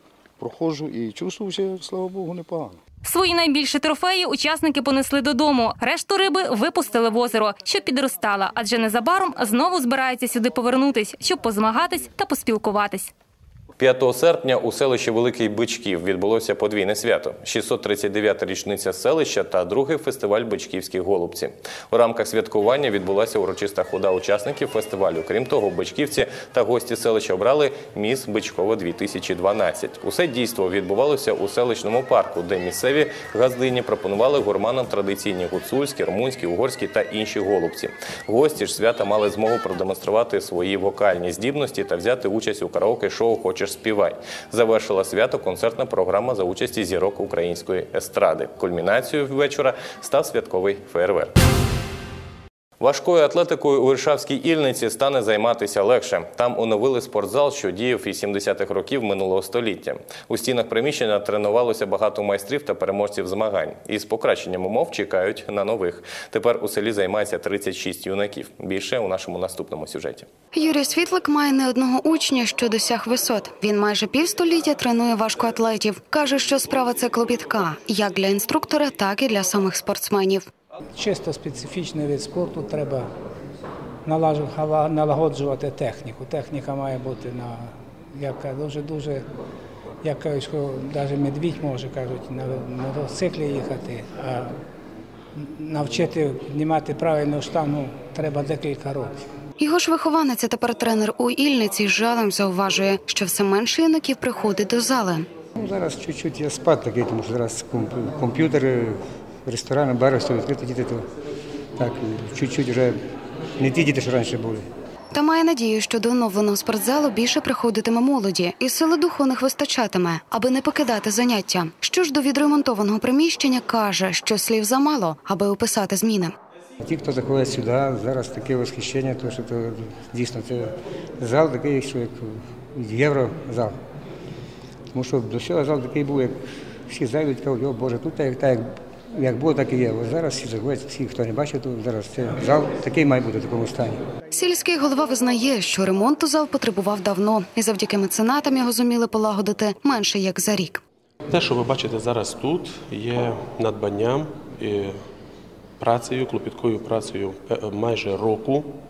Проходжу і чувствую слава Богу, непогано. Свої найбільші трофеї учасники понесли додому. Решту риби випустили в озеро, що підростала, адже незабаром знову збираються сюди повернутись, щоб позмагатись та поспілкуватись. 5 серпня у селищі Великий Бичків відбулося подвійне свято. 639-та річниця селища та другий фестиваль Бичківські голубці. У рамках святкування відбулася урочиста хода учасників фестивалю. Крім того, бичківці та гості селища обрали міс Бичкова 2012. Усе дійство відбувалося у селищному парку, де місцеві газдині пропонували гурманам традиційні гуцульські, румунські, угорські та інші голубці. Гості ж свята мали змогу продемонструвати свої вокальні здібності та взяти участь у караоке-шоу Хочеш співай. Завершила свято концертна програма за участі зірок української естради. Кульмінацією вечора став святковий фейерверк. Важкою атлетикою у Іршавській Ільниці стане займатися легше. Там оновили спортзал, що діяв із 70-х років минулого століття. У стінах приміщення тренувалося багато майстрів та переможців змагань. Із покращенням умов чекають на нових. Тепер у селі займається 36 юнаків. Більше у нашому наступному сюжеті. Юрій Світлик має не одного учня, що досяг висот. Він майже півстоліття тренує важкоатлетів. каже, що справа це клопітка, як для інструктора, так і для самих спортсменів. Чисто специфічний вид спорту треба налагоджувати техніку. Техніка має бути на яка дуже дуже, як кажуть, що навіть медвідь може кажуть, на мотоциклі їхати, а навчити піднімати правильну штангу треба декілька років. Його ж вихованець, а тепер тренер у Ільниці, з жалем зауважує, що все менше юнаків приходить до зали. Ну, зараз чуть-чуть я спад такий, тому що зараз комп- комп'ютери, ресторани, бари все відкрито, діти то так, чуть-чуть вже не ті діти, що раніше були. Та має надію, що до оновленого спортзалу більше приходитиме молоді, і сили духу них вистачатиме, аби не покидати заняття. Що ж до відремонтованого приміщення каже, що слів замало, аби описати зміни. Ті, хто заходить сюди, зараз таке восхищення, тому що то, дійсно це зал такий, що як єврозал. Тому що до цього зал такий був, як всі зайдуть, кажуть, о Боже, тут так, так як, було, так і є. Ось зараз всі заходять, всі, хто не бачив, то зараз це зал такий має бути в такому стані. Сільський голова визнає, що ремонту зал потребував давно, і завдяки меценатам його зуміли полагодити менше як за рік. Те, що ви бачите зараз тут, є надбанням і працею, клопіткою працею е, майже року